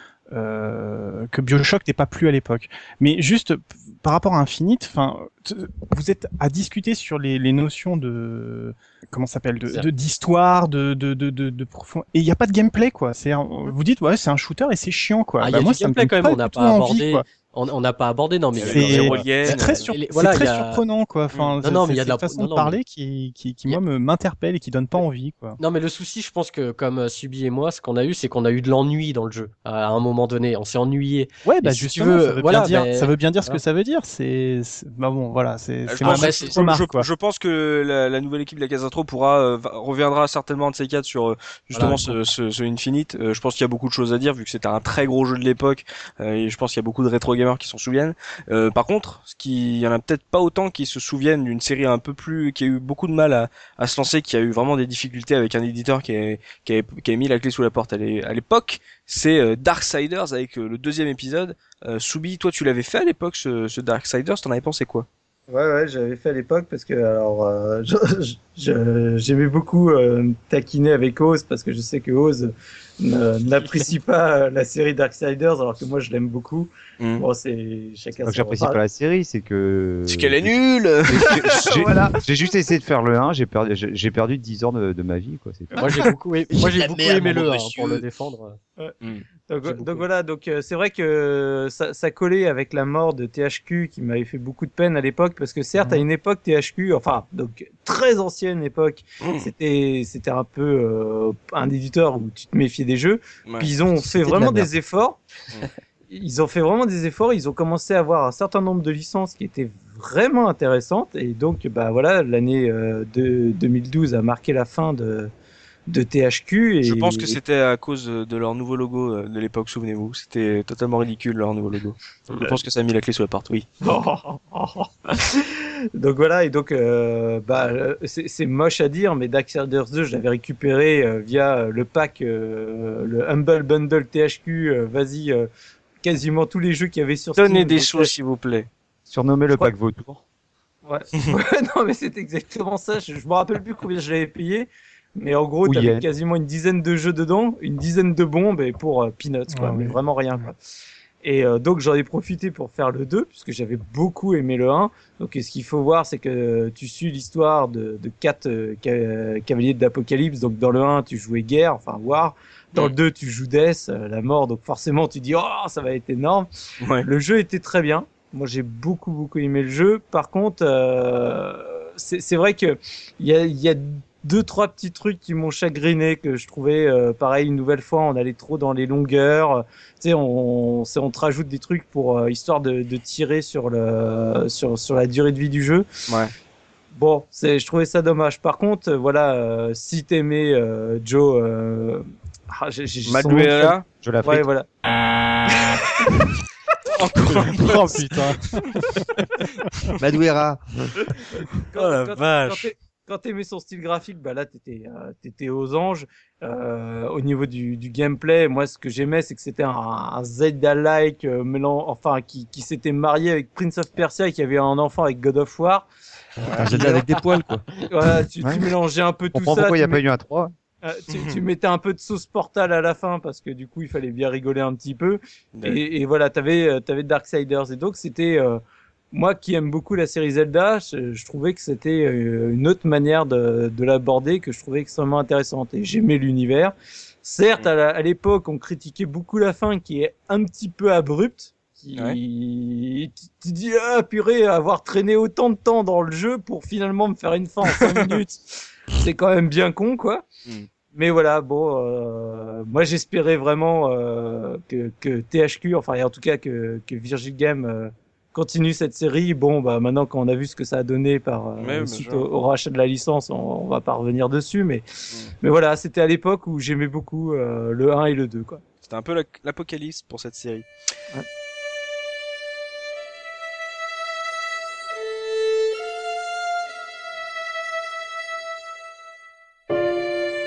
euh, que Bioshock n'est pas plus à l'époque. Mais juste par rapport à Infinite, enfin, vous êtes à discuter sur les, les notions de comment s'appelle de d'histoire, de de, de, de, de, profond. Et il n'y a pas de gameplay quoi. C'est vous dites ouais c'est un shooter et c'est chiant quoi. Ah, bah, y a moi, du gameplay quand même. On n'a pas abordé. On n'a pas abordé non mais c'est très, sur... voilà, très surprenant quoi. Enfin non, non mais il y a de la façon de parler qui qui, qui moi m'interpelle et qui donne pas envie quoi. Non mais le souci je pense que comme euh, Subi et moi ce qu'on a eu c'est qu'on a eu de l'ennui dans le jeu à un moment donné. On s'est ennuyé. Ouais bah justement ça veut bien dire ça veut bien dire ce que ça veut dire. C'est bah bon voilà c'est je, je, je, pense que la, la, nouvelle équipe de la Casatro pourra euh, reviendra certainement de ces quatre sur euh, justement ce, ce, ce, Infinite. Je pense qu'il y a beaucoup de choses à dire vu que c'était un très gros jeu de l'époque. Et je pense qu'il y a beaucoup de rétro qui s'en souviennent. Euh, par contre, ce qui y en a peut-être pas autant qui se souviennent d'une série un peu plus qui a eu beaucoup de mal à, se lancer, qui a eu vraiment des difficultés avec un éditeur qui a, mis la clé sous la porte à l'époque. C'est euh, Darksiders avec euh, le deuxième épisode. Euh, Soubi, toi tu l'avais fait à l'époque ce, ce Darksiders, t'en avais pensé quoi? Ouais, ouais, j'avais fait à l'époque parce que alors j'aimais beaucoup taquiner avec Oz parce que je sais que Oz n'apprécie pas la série Darksiders alors que moi je l'aime beaucoup. Mm. Bon, c'est chacun. J'apprécie pas la série, c'est que. C'est qu'elle est nulle. J'ai voilà. juste essayé de faire le 1, j'ai perdu, j'ai perdu 10 ans de, de ma vie, quoi. Moi j'ai beaucoup, moi j'ai beaucoup aimé le 1 pour le défendre. Ouais. Mm. Donc, donc voilà, donc euh, c'est vrai que ça, ça, collait avec la mort de THQ qui m'avait fait beaucoup de peine à l'époque parce que certes à mm. une époque THQ, enfin donc très ancienne époque, c'était c'était un peu euh, un éditeur où tu te méfiais des jeux. Puis ils ont fait vraiment des efforts ils ont fait vraiment des efforts. Ils ont commencé à avoir un certain nombre de licences qui étaient vraiment intéressantes. Et donc, bah voilà, l'année euh, de 2012 a marqué la fin de, de THQ. Et... Je pense que c'était à cause de leur nouveau logo euh, de l'époque, souvenez-vous. C'était totalement ridicule leur nouveau logo. Je pense que ça a mis la clé sous la porte, oui. donc voilà, et donc euh, bah, c'est moche à dire, mais Darksiders 2, je l'avais récupéré via le pack, le Humble Bundle THQ. Vas-y, quasiment tous les jeux qu'il y avait sur Donnez des choses, s'il vous plaît. Surnommez le pack vautour. Ouais. non, mais c'est exactement ça. Je, je me rappelle plus combien je l'avais payé. Mais en gros, t'avais quasiment une dizaine de jeux dedans, une dizaine de bombes et pour euh, peanuts, quoi. mais vraiment rien, quoi. Et euh, donc j'en ai profité pour faire le 2 puisque j'avais beaucoup aimé le 1. Donc ce qu'il faut voir c'est que tu suis l'histoire de, de quatre euh, cavaliers d'Apocalypse. Donc dans le 1 tu jouais guerre, enfin War. Dans le 2, tu joues Death, euh, la mort, donc forcément tu dis oh ça va être énorme. Le jeu était très bien. Moi j'ai beaucoup beaucoup aimé le jeu. Par contre, euh, c'est vrai que il y a, y a deux trois petits trucs qui m'ont chagriné que je trouvais euh, pareil une nouvelle fois on allait trop dans les longueurs tu sais on, on te rajoute des trucs pour euh, histoire de, de, tirer sur le sur sur la durée de vie du jeu ouais bon c'est je trouvais ça dommage par contre voilà si t'aimais Joe ah, Maduera, je la Ouais, voilà. Encore oh, putain. Maduera. oh la vache. Quand t'aimais son style graphique, bah là t'étais euh, t'étais aux anges. Euh, au niveau du, du gameplay, moi ce que j'aimais c'est que c'était un, un Zelda-like euh, enfin qui, qui s'était marié avec Prince of Persia et qui avait un enfant avec God of War. Un Zelda avec des poils quoi. Ouais, tu, tu mélangeais un peu tout ça. Pourquoi il n'y a pas eu un 3 euh, tu, tu, mettais un peu de sauce portal à la fin parce que du coup il fallait bien rigoler un petit peu et, et, voilà t'avais euh, avais Darksiders et donc c'était euh, moi qui aime beaucoup la série Zelda je, trouvais que c'était une autre manière de, de l'aborder que je trouvais extrêmement intéressante et j'aimais l'univers. Certes à l'époque on critiquait beaucoup la fin qui est un petit peu abrupte qui tu dis ah purée avoir traîné autant de temps dans le jeu pour finalement me faire une fin en 5 minutes c'est quand même bien con quoi. Hmm. Mais voilà, bon, euh, moi j'espérais vraiment euh, que, que, THQ, enfin en tout cas que, que Virgin Game euh, continue cette série. Bon, bah maintenant qu'on a vu ce que ça a donné par euh, suite au, rachat de la licence, on, on, va pas revenir dessus, mais hmm. mais voilà, c'était à l'époque où j'aimais beaucoup le 1 et le 2 quoi. C'était un peu l'apocalypse pour cette série. Ouais.